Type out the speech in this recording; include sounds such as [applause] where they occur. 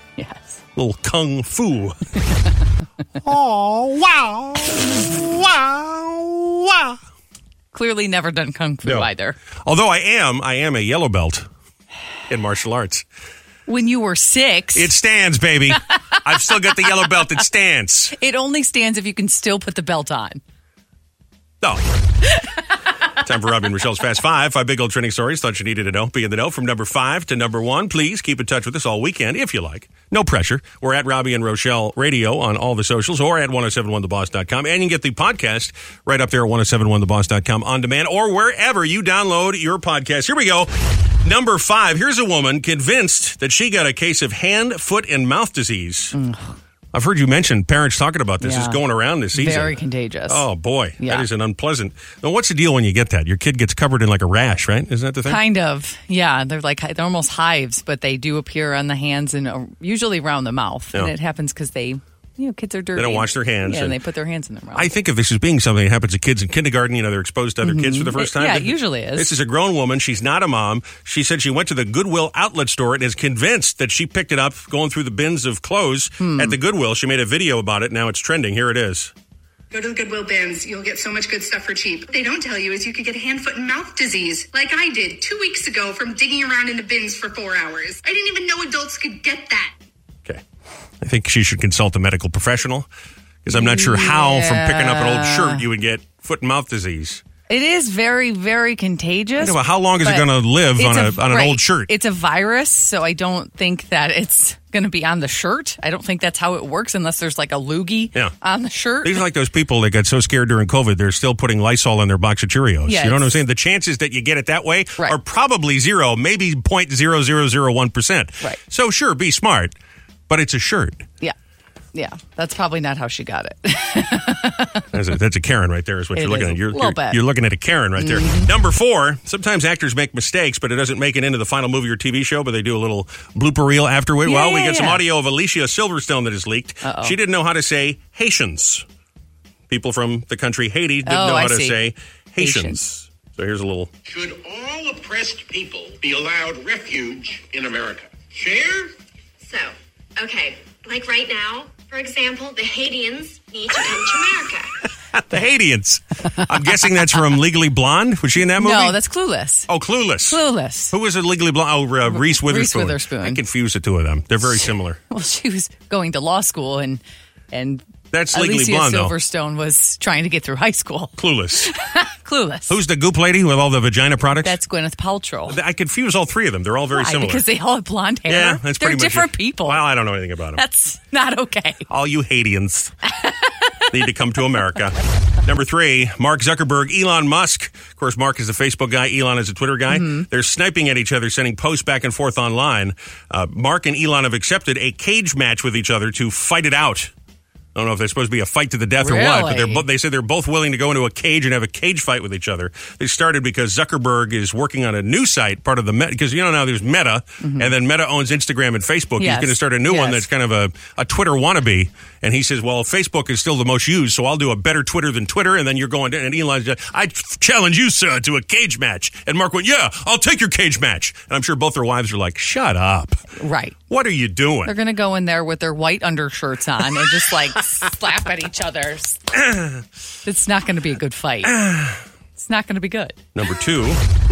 Yes. little Kung [laughs] Fu. Clearly never done kung fu No. either. Although I am, I am a yellow belt in martial arts. When you were six, It stands, baby. I've still got the yellow belt. It stands. it only stands if you can still put the belt on. No. Oh. [laughs] Time for Robbie and Michelle's Fast Five. Five big old trending stories. Thought you needed to know. Be in the know from number five to number one. Please keep in touch with us all weekend if you like. No pressure. We're at Robbie and Rochelle Radio on all the socials or at 1071theboss.com. And you can get the podcast right up there at 1071theboss.com on demand or wherever you download your podcast. Here we go. Number five. Here's a woman convinced that she got a case of hand, foot, and mouth disease. I've heard you mention parents talking about this. Yeah. It's going around this season. Very contagious. Oh boy, Yeah. that is an unpleasant. Now, what's the deal when you get that? Your kid gets covered in like a rash, right? Isn't that the thing? Kind of. Yeah. They're like, they're almost hives, but they do appear on the hands and uh, usually around the mouth. And Yeah. it happens because they, you know, kids are dirty. wash their hands Yeah, and- and, they put their hands in their mouth. I think of this as being something that happens to kids in kindergarten. You know, they're exposed to other kids for the first time. yeah, But Mm-hmm. it usually is. This is a grown woman. She's not a mom. She said she went to the Goodwill outlet store and is convinced that she picked it up going through the bins of clothes Hmm. at the Goodwill. She made a video about it. Now it's trending. Here it is. Go to the Goodwill bins. You'll get so much good stuff for cheap. What they don't tell you is you could get hand, foot, and mouth disease, like I did two weeks ago from digging around in the bins for four hours. I didn't even know adults could get that. Okay. I think she should consult a medical professional because I'm not sure how from picking up an old shirt you would get foot and mouth disease. It is very, very contagious. Yeah, but how long is it but gonna live it's on a- on an right. old shirt? It's a virus, so I don't think that it's going to be on the shirt. I don't think that's how it works unless there's like a loogie Yeah. on the shirt. These are like those people that got so scared during COVID, they're still putting Lysol in their box of Cheerios. Yeah, you know what I'm it's- saying? The chances that you get it that way Right. are probably zero, maybe 0.0001%. Right. So, sure, be smart, but it's a shirt. yeah. Yeah. That's probably not how she got it. That's a, that's a Karen right there, is what It you're looking is at. a You're, little you're, bit. Mm-hmm. you're looking at a Karen right there. Number four, sometimes actors make mistakes, but it doesn't make it into the final movie or TV show, but they do a little blooper reel afterward. Yeah, well, we yeah, get some yeah. audio of Alicia Silverstone that is leaked. She didn't know how to say Haitians. People from the country Haiti didn't Oh, know I how to see. say Haitians. Haitians. So here's a little. Should all oppressed people be allowed refuge in America? Share? So, okay, like right now, for example, the Haitians need to come to America. The Haitians. I'm guessing that's from Legally Blonde. Was she in that movie? [laughs] no, that's clueless. Oh, Clueless. Clueless. Who was it Legally Blonde? Oh, uh, Reese Witherspoon. Witherspoon. I confused the two of them. They're [laughs] very similar. Well, she was going to law school and and That's Legally Alicia Blonde, though. Silverstone was trying to get through high school. [laughs] Clueless. Clueless. Who's the goop lady with all the vagina products? that's Gwyneth Paltrow. I confuse all three of them. They're all very Why? similar. Because they all have blonde hair. yeah, that's They're pretty much different it. people. Well, I don't know anything about them. That's not okay. [laughs] all you Haitians need to come to America. Number three, Mark Zuckerberg, Elon Musk. Of course, Mark is the Facebook guy, Elon is the Twitter guy. Mm-hmm. They're sniping at each other, sending posts back and forth online. Uh, Mark and Elon have accepted a cage match with each other to fight it out. I don't know if they're supposed to be a fight to the death or what, but they're Really? bo- they said they're both willing to go into a cage and have a cage fight with each other. They started because Zuckerberg is working on a new site, part of the Meta, because you know now there's Meta, and then Meta owns Instagram and Facebook. He's Mm-hmm. Yes. going to start a new one Yes. that's kind of a, a Twitter wannabe. And he says, well, Facebook is still the most used, so I'll do a better Twitter than Twitter. And then you're going to, and Elon's just, I challenge you, sir, to a cage match. And Mark went, yeah, I'll take your cage match. And I'm sure both their wives are like, shut up. Right. What are you doing? They're going to go in there with their white undershirts on and [laughs] just like slap at [clears throat] each other. It's not going to be a good fight. It's not going to be good. Number two, [laughs]